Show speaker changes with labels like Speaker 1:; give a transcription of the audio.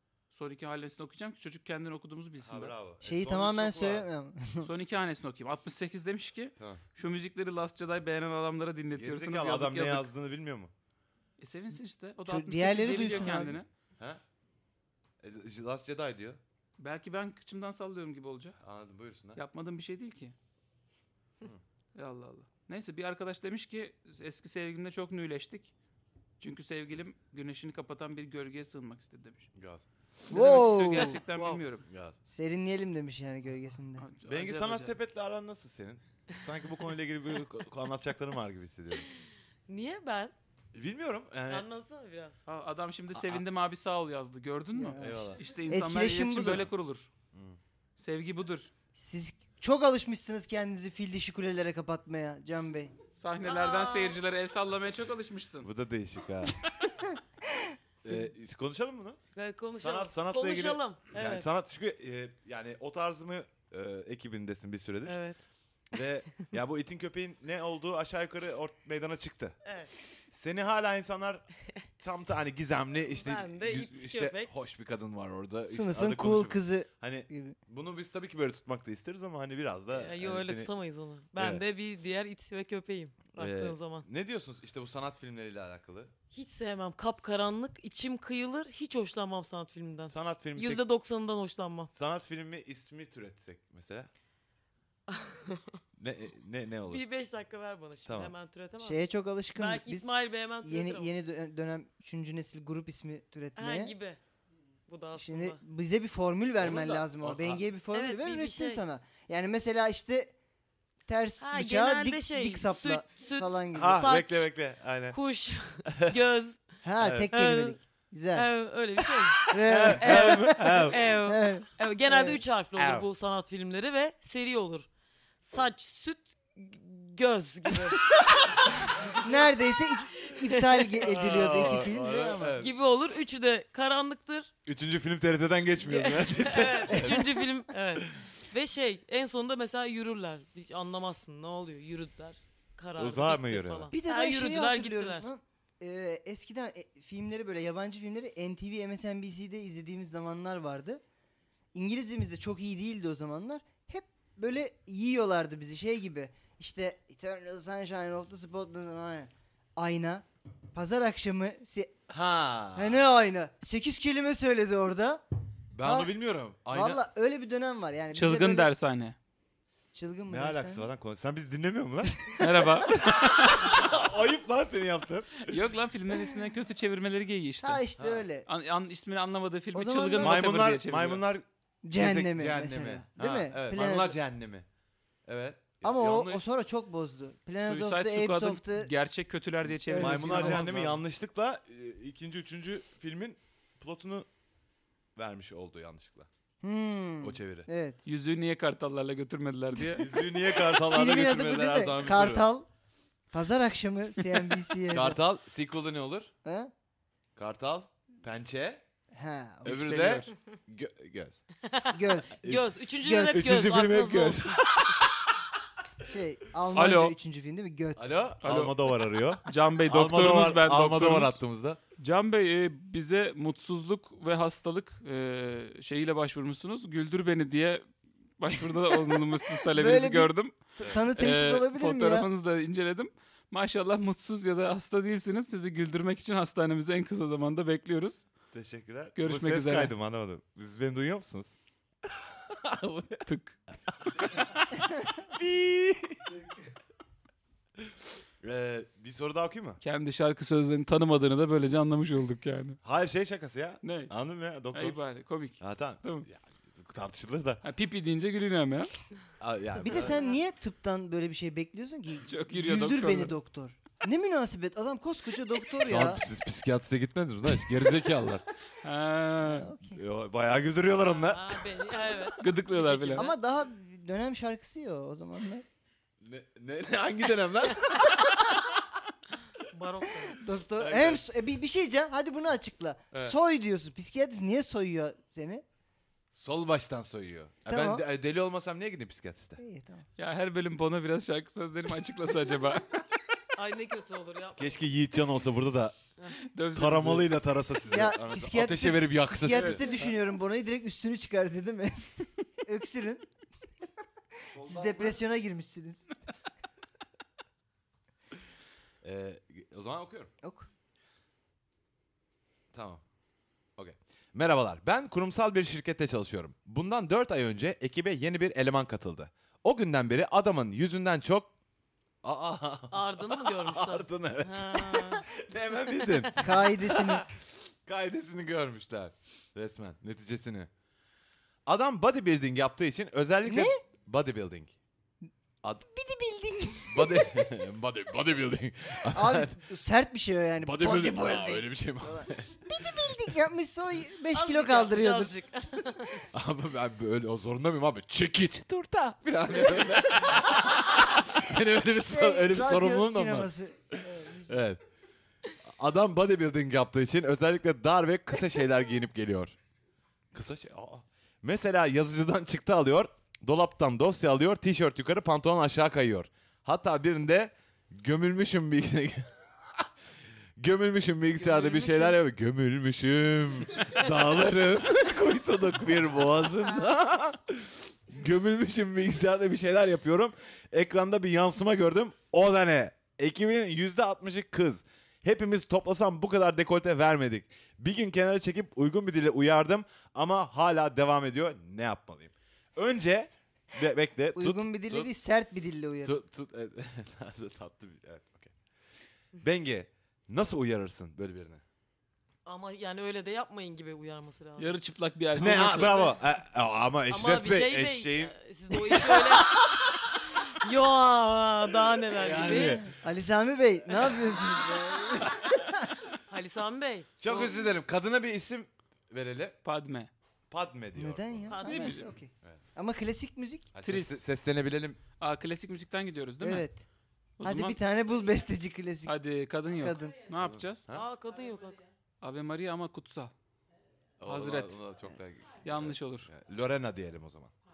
Speaker 1: son iki hanesini okuyacağım ki çocuk kendini okuduğumuzu bilsin.
Speaker 2: Ha
Speaker 1: ben.
Speaker 2: bravo. E,
Speaker 3: Şeyi
Speaker 2: sonu
Speaker 3: tamamen
Speaker 2: çok var.
Speaker 3: söylemiyorum.
Speaker 1: Son iki hanesini okuyayım. 68 demiş ki
Speaker 2: Tamam.
Speaker 1: şu müzikleri Last Jedi beğenen adamlara dinletiyorsunuz.
Speaker 2: Gerizekalı
Speaker 1: Yazık
Speaker 2: adam ne
Speaker 1: yazık.
Speaker 2: yazdığını bilmiyor mu?
Speaker 1: E sevinsin işte. O da
Speaker 3: Çocuk-
Speaker 1: 68
Speaker 3: diğerleri
Speaker 1: diyebiliyor
Speaker 3: duysun abi.
Speaker 1: kendini.
Speaker 2: He? E, Last Jedi diyor.
Speaker 1: Belki ben kıçımdan sallıyorum gibi olacak.
Speaker 2: Anladım buyursunlar.
Speaker 1: Yapmadığım bir şey değil ki.
Speaker 2: Hı.
Speaker 1: Ya Allah Allah. Neyse bir arkadaş demiş ki eski sevgilimle çok nüleştik. Çünkü sevgilim güneşini kapatan bir gölgeye sığınmak istedi demiş.
Speaker 2: Gaz.
Speaker 1: Ne demek istiyor
Speaker 3: Wow.
Speaker 1: gerçekten
Speaker 4: Wow.
Speaker 1: bilmiyorum.
Speaker 2: Gaz.
Speaker 3: Serinleyelim demiş yani gölgesinde.
Speaker 1: Ac-
Speaker 2: Bengi
Speaker 1: acayip
Speaker 2: sanat
Speaker 1: acayip.
Speaker 2: sepetle aran nasıl senin? Sanki bu konuyla ilgili bir ko- anlatacaklarım var gibi hissediyorum.
Speaker 4: Niye ben?
Speaker 2: E, Bilmiyorum. Yani
Speaker 4: Anlatsana biraz.
Speaker 1: Ha, adam şimdi sevindim abi sağ ol yazdı. Gördün mü?
Speaker 3: Ya.
Speaker 2: Eyvallah.
Speaker 1: İşte insanlar
Speaker 3: Etkileşim
Speaker 1: iletişim
Speaker 3: budur.
Speaker 1: böyle kurulur.
Speaker 2: Hı.
Speaker 1: Sevgi budur.
Speaker 3: Siz çok alışmışsınız kendinizi fil dişi kulelere kapatmaya Can Bey.
Speaker 1: Sahnelerden
Speaker 4: Aa.
Speaker 1: seyircilere el sallamaya çok alışmışsın.
Speaker 2: bu da değişik ha. Ee, konuşalım bunu.
Speaker 4: Ben konuşalım.
Speaker 2: Sanat- sanatla ilgili-
Speaker 4: konuşalım. Evet.
Speaker 2: Yani sanat çünkü e, yani o tarzımı e, ekibindesin bir süredir.
Speaker 4: evet.
Speaker 2: Ve ya bu itin köpeğin ne olduğu aşağı yukarı ort- meydana çıktı.
Speaker 4: Evet.
Speaker 2: Seni hala insanlar tam da hani gizemli işte
Speaker 4: Ben de
Speaker 2: güz-
Speaker 4: it
Speaker 2: işte
Speaker 4: köpek.
Speaker 2: hoş bir kadın var orada. işte
Speaker 3: Sınıfın
Speaker 2: adı
Speaker 3: cool
Speaker 2: konuşulmuyor.
Speaker 3: kızı
Speaker 2: Hani
Speaker 3: gibi.
Speaker 2: bunu biz tabii ki böyle tutmak da isteriz ama hani biraz da
Speaker 4: Ya, yo
Speaker 2: hani
Speaker 4: öyle
Speaker 2: seni-
Speaker 4: tutamayız onu. Ben
Speaker 2: Evet.
Speaker 4: de bir diğer it ve köpeğim. Baktığın
Speaker 2: Ee,
Speaker 4: zaman.
Speaker 2: Ne diyorsunuz işte bu sanat filmleriyle alakalı?
Speaker 4: Hiç sevmem. Kapkaranlık, içim kıyılır. Hiç hoşlanmam sanat filminden.
Speaker 2: Sanat filmi çek-
Speaker 4: %90'ından hoşlanmam.
Speaker 2: sanat filmi ismi türetsek mesela. ne ne ne olur?
Speaker 4: Bir 5 dakika ver bana şimdi.
Speaker 2: Tamam.
Speaker 4: Hemen türetemem.
Speaker 3: Şeye çok alışkındık
Speaker 4: Belki
Speaker 3: Şey, biz.
Speaker 4: İsmail Bey hemen
Speaker 3: Yeni
Speaker 4: türetir ama.
Speaker 3: yeni dö- dönem 3. nesil grup ismi
Speaker 4: Ha,
Speaker 3: türetmeye.
Speaker 4: gibi. Bu da aslında.
Speaker 3: Şimdi bize bir formül vermen
Speaker 2: Olur da-
Speaker 3: lazım
Speaker 2: Aa.
Speaker 3: o. Benge'ye bir formül
Speaker 4: Evet,
Speaker 3: ver
Speaker 4: bir- bir
Speaker 3: üretsin
Speaker 4: şey.
Speaker 3: sana. Yani mesela işte ters
Speaker 4: ha,
Speaker 3: bıçağa
Speaker 4: genelde
Speaker 3: dik,
Speaker 4: şey,
Speaker 3: dik sapla
Speaker 4: süt, süt,
Speaker 3: falan gibi.
Speaker 2: Ha
Speaker 4: Saç.
Speaker 2: Ah, bekle bekle. Aynen.
Speaker 4: kuş, göz.
Speaker 3: Ha
Speaker 2: Evet.
Speaker 3: tek
Speaker 4: Evet.
Speaker 3: kelimelik. Güzel.
Speaker 4: ev, öyle bir şey.
Speaker 3: Evet.
Speaker 4: Ev, ev,
Speaker 3: Evet.
Speaker 4: ev. Genelde
Speaker 3: Evet.
Speaker 4: 3 harfli olur
Speaker 2: Ev.
Speaker 4: bu sanat filmleri ve seri olur. Saç, süt, göz gibi.
Speaker 3: Neredeyse iki- iptal ge- ediliyordu iki film
Speaker 2: Aa,
Speaker 3: de ama.
Speaker 2: evet.
Speaker 4: gibi olur. Üçü de karanlıktır.
Speaker 2: Üçüncü film TRT'den geçmiyor neredeyse.
Speaker 4: Evet. Üçüncü film. Evet. Ve şey en sonunda mesela yürürler. Bir Anlamazsın ne oluyor yürüdüler. Karar.
Speaker 2: Uzağa mı yürüyorlar?
Speaker 3: Bir de
Speaker 4: Ha,
Speaker 3: ben şeyi
Speaker 4: yürüdüler,
Speaker 3: hatırlıyorum.
Speaker 4: gittiler.
Speaker 3: lan. Ee, eskiden e, filmleri böyle yabancı filmleri NTV, MSNBC'de izlediğimiz zamanlar vardı. İngilizcemiz de çok iyi değildi o zamanlar. Hep böyle yiyorlardı bizi şey gibi. İşte Eternal Sunshine of the Spotless Mind. Ayna. Pazar akşamı. Se-
Speaker 2: Ha.
Speaker 3: ha ne ayna? 8 kelime söyledi orada.
Speaker 2: Ben
Speaker 3: Ha.
Speaker 2: onu bilmiyorum. Aynen.
Speaker 3: Valla öyle bir dönem var yani. bize
Speaker 1: Çılgın
Speaker 3: böyle-
Speaker 1: dershane.
Speaker 3: Çılgın mı
Speaker 2: Ne
Speaker 3: dersen?
Speaker 2: alakası var lan konu? Sen bizi dinlemiyor musun lan?
Speaker 1: Merhaba.
Speaker 2: Ayıp lan senin yaptığın.
Speaker 1: Yok lan filmlerin isminden kötü çevirmeleri geyiği işte.
Speaker 3: Ha işte
Speaker 2: Ha.
Speaker 3: öyle.
Speaker 1: An, an- ismini anlamadığı filmi
Speaker 3: O zamanlar-
Speaker 1: çılgın Maymunlar, diye
Speaker 2: Maymunlar,
Speaker 1: çeviriyor.
Speaker 2: maymunlar
Speaker 3: Cehennemi,
Speaker 2: gezeg-
Speaker 3: mesela. Değil
Speaker 2: Ha,
Speaker 3: mi?
Speaker 2: Evet.
Speaker 3: Planet-
Speaker 2: Maymunlar cehennemi. Evet.
Speaker 3: Ama o,
Speaker 2: Yanlış-
Speaker 3: o sonra çok bozdu. Planet of
Speaker 1: Suicide
Speaker 3: the Apes
Speaker 1: Squad'ın
Speaker 3: of the...
Speaker 1: gerçek kötüler diye çevirmesi.
Speaker 2: Maymunlar
Speaker 3: Sinema
Speaker 2: cehennemi
Speaker 3: olmaz.
Speaker 2: yanlışlıkla e, ikinci, üçüncü filmin plotunu vermiş oldu yanlışlıkla.
Speaker 3: Hmm.
Speaker 2: O çeviri.
Speaker 3: Evet.
Speaker 1: Yüzüğü niye kartallarla götürmediler diye.
Speaker 2: Yüzüğü niye kartallarda
Speaker 3: Filmin adı bu
Speaker 2: götürmediler her
Speaker 3: değil
Speaker 2: zaman
Speaker 3: mi?
Speaker 2: bir soru.
Speaker 3: Kartal. Pazar akşamı CNBC'ye.
Speaker 2: Kartal sequel'da ne olur?
Speaker 3: ha?
Speaker 2: Kartal, pençe,
Speaker 3: ha. o
Speaker 2: öbürü de
Speaker 1: Yükseliyor.
Speaker 2: gö- göz.
Speaker 3: Göz.
Speaker 4: Göz. Üçüncü
Speaker 3: Göz.
Speaker 4: film hep göz.
Speaker 2: Üçüncü film hep
Speaker 4: aklınızda
Speaker 2: göz.
Speaker 4: olsun.
Speaker 3: Şey Almanca
Speaker 1: Alo.
Speaker 3: üçüncü film değil mi? Göt.
Speaker 2: Alo,
Speaker 1: Alo.
Speaker 2: Almodovar arıyor.
Speaker 1: Can Bey doktorunuz ben
Speaker 2: Almodovar
Speaker 1: doktorunuz.
Speaker 2: attığımızda.
Speaker 1: Can Bey e, bize mutsuzluk ve hastalık e, şeyiyle başvurmuşsunuz. Güldür beni diye başvuruda da bulunmuşsunuz
Speaker 3: Böyle
Speaker 1: talebinizi
Speaker 3: bir-
Speaker 1: gördüm.
Speaker 3: T- Tanı teşhis
Speaker 1: Ee,
Speaker 3: olabilir mi ya?
Speaker 1: Fotoğrafınızı da inceledim. Maşallah mutsuz ya da hasta değilsiniz. Sizi güldürmek için hastanemize en kısa zamanda bekliyoruz.
Speaker 2: Teşekkürler.
Speaker 1: Görüşmek
Speaker 2: Bu ses
Speaker 1: üzere.
Speaker 2: kaydı mı anlamadım. Siz beni duyuyor musunuz?
Speaker 1: Tık.
Speaker 2: Ee, bir soru daha okuyayım mı?
Speaker 1: Kendi şarkı sözlerini tanımadığını da böylece anlamış olduk yani.
Speaker 2: Hayır şey şakası ya.
Speaker 1: Ne?
Speaker 2: Anladın mı ya doktor?
Speaker 1: Ay bari komik.
Speaker 2: Ha tamam.
Speaker 1: Tamam.
Speaker 2: Ya, tartışılır da.
Speaker 1: Ha, pipi deyince gülüyorum ya.
Speaker 2: Aa, yani
Speaker 3: Bir de
Speaker 2: böyle-
Speaker 3: sen niye tıptan böyle bir şey bekliyorsun ki?
Speaker 1: Çok giriyor
Speaker 3: Güldür
Speaker 1: doktorlar.
Speaker 3: beni doktor. Ne münasebet adam koskoca doktor ya.
Speaker 2: Tamam, siz psikiyatriste gitmediniz mi lan? Gerizekalılar.
Speaker 1: Ha,
Speaker 3: Okey.
Speaker 2: Yo, Bayağı güldürüyorlar onlar.
Speaker 4: Aa, beni, evet.
Speaker 1: gıdıklıyorlar bile.
Speaker 3: Ama daha dönem şarkısı ya o zamanlar.
Speaker 2: Ne, ne, ne- hangi dönem lan?
Speaker 4: Barok.
Speaker 3: Doktor
Speaker 2: Aynen.
Speaker 3: hem so- e, bir, bir şey diyeceğim hadi bunu açıkla.
Speaker 2: Evet.
Speaker 3: Soy diyorsun. Psikiyatrist niye soyuyor seni?
Speaker 2: Sol baştan soyuyor. Ha,
Speaker 3: Tamam.
Speaker 2: Ben de- e, deli olmasam niye gideyim psikiyatriste?
Speaker 3: İyi tamam.
Speaker 1: Ya her bölüm bana biraz şarkı sözlerimi açıklasa acaba.
Speaker 4: Ay ne kötü olur ya.
Speaker 2: Keşke Yiğitcan olsa burada da
Speaker 1: Dövse bizi.
Speaker 2: Taramalıyla tarasa sizi.
Speaker 3: Ya,
Speaker 2: Anasını
Speaker 3: psikiyatrist-
Speaker 2: Ateşe verip yaksa sizi.
Speaker 3: Psikiyatriste düşünüyorum Bono'yu direkt üstünü çıkartıyor değil mi? Öksürün. Siz depresyona girmişsiniz.
Speaker 2: Ee, o zaman okuyorum.
Speaker 3: Yok.
Speaker 2: Tamam. Okey. Merhabalar. Ben kurumsal bir şirkette çalışıyorum. Bundan 4 ay önce ekibe yeni bir eleman katıldı. O günden beri adamın yüzünden çok... Aa,
Speaker 4: Ardını mı görmüşler?
Speaker 2: ardın evet.
Speaker 4: Ha.
Speaker 2: Ne Hemen bildin.
Speaker 3: Kaidesini.
Speaker 2: Kaidesini görmüşler. Resmen. Neticesini. Adam bodybuilding yaptığı için özellikle...
Speaker 3: Ne?
Speaker 2: Bodybuilding. Ad... Body building. body, bodybuilding.
Speaker 3: Abi sert bir şey o yani.
Speaker 2: Bodybuilding. Aa,
Speaker 3: Bodybuilding.
Speaker 2: öyle bir şey mi?
Speaker 3: Bodybuilding yapmışsa o 5 kilo
Speaker 4: Azıcık
Speaker 3: kaldırıyordur.
Speaker 4: azıcık.
Speaker 2: abi ben böyle o zorunda mıyım abi? Check it. Dur da. Falan. Benim öyle bir,
Speaker 3: Şey,
Speaker 2: sor- öyle bir
Speaker 3: radyo
Speaker 2: sorumluluğum da var.
Speaker 3: sineması. Evet.
Speaker 2: Evet. Adam bodybuilding yaptığı için özellikle dar ve kısa şeyler giyinip geliyor. Kısa şey. Aa. Mesela yazıcıdan çıktı alıyor, dolaptan dosya alıyor, tişört yukarı, pantolon aşağı kayıyor. Hatta birinde gömülmüşüm bilgisayarda. gömülmüşüm bilgisayarda bir şeyler yapıyor. Gömülmüşüm dağların kuytuluk bir boğazında. gömülmüşüm bilgisayarda bir şeyler yapıyorum. Ekranda bir yansıma gördüm. O da ne? Ekibin %60'ı kız. Hepimiz toplasam bu kadar dekolte vermedik. Bir gün kenara çekip uygun bir dille uyardım ama hala devam ediyor. Ne yapmalıyım? Önce Be- bekle. tut,
Speaker 3: Uygun bir dille
Speaker 2: tut,
Speaker 3: değil sert bir dille uyarı.
Speaker 2: Tut, tut, evet. tatlı bir, evet, okey. Bengi, nasıl uyarırsın böyle birine?
Speaker 4: Ama yani öyle de yapmayın gibi uyarması lazım.
Speaker 1: Yarı çıplak bir erkek.
Speaker 2: Ne, ha,
Speaker 1: nasıl-
Speaker 2: bravo. E, e, ama
Speaker 4: Ama
Speaker 2: Eşref
Speaker 4: bir
Speaker 2: Bey,
Speaker 4: şey bey,
Speaker 2: eşeğin...
Speaker 4: e, siz de o işi öyle... Yo daha neler
Speaker 2: Yani,
Speaker 4: gibi.
Speaker 3: Ali Sami Bey ne yapıyorsunuz? be?
Speaker 4: Halis Han Bey.
Speaker 2: çok
Speaker 4: Doğru.
Speaker 2: özür dilerim. Kadına bir isim verelim.
Speaker 1: Padme.
Speaker 2: Padme diyor.
Speaker 3: Neden ya?
Speaker 4: Ha,
Speaker 3: Ha,
Speaker 4: ne
Speaker 3: neyse,
Speaker 1: bileyim.
Speaker 3: okey.
Speaker 2: Evet.
Speaker 3: Ama klasik müzik.
Speaker 2: Ha,
Speaker 1: Tris.
Speaker 2: ses- seslenebilelim.
Speaker 1: Aa klasik müzikten gidiyoruz değil mi?
Speaker 3: evet.
Speaker 1: O
Speaker 3: Hadi
Speaker 1: zaman
Speaker 3: bir tane bul besteci klasik
Speaker 1: hadi kadın yok.
Speaker 3: kadın.
Speaker 1: Ne yapacağız?
Speaker 2: Ha?
Speaker 4: Aa kadın yok. hak-
Speaker 1: Ave Maria ama kutsal.
Speaker 2: O-
Speaker 1: Hazret.
Speaker 2: o- o- çok daha
Speaker 1: Yanlış olur.
Speaker 2: Evet. Lorena diyelim o zaman.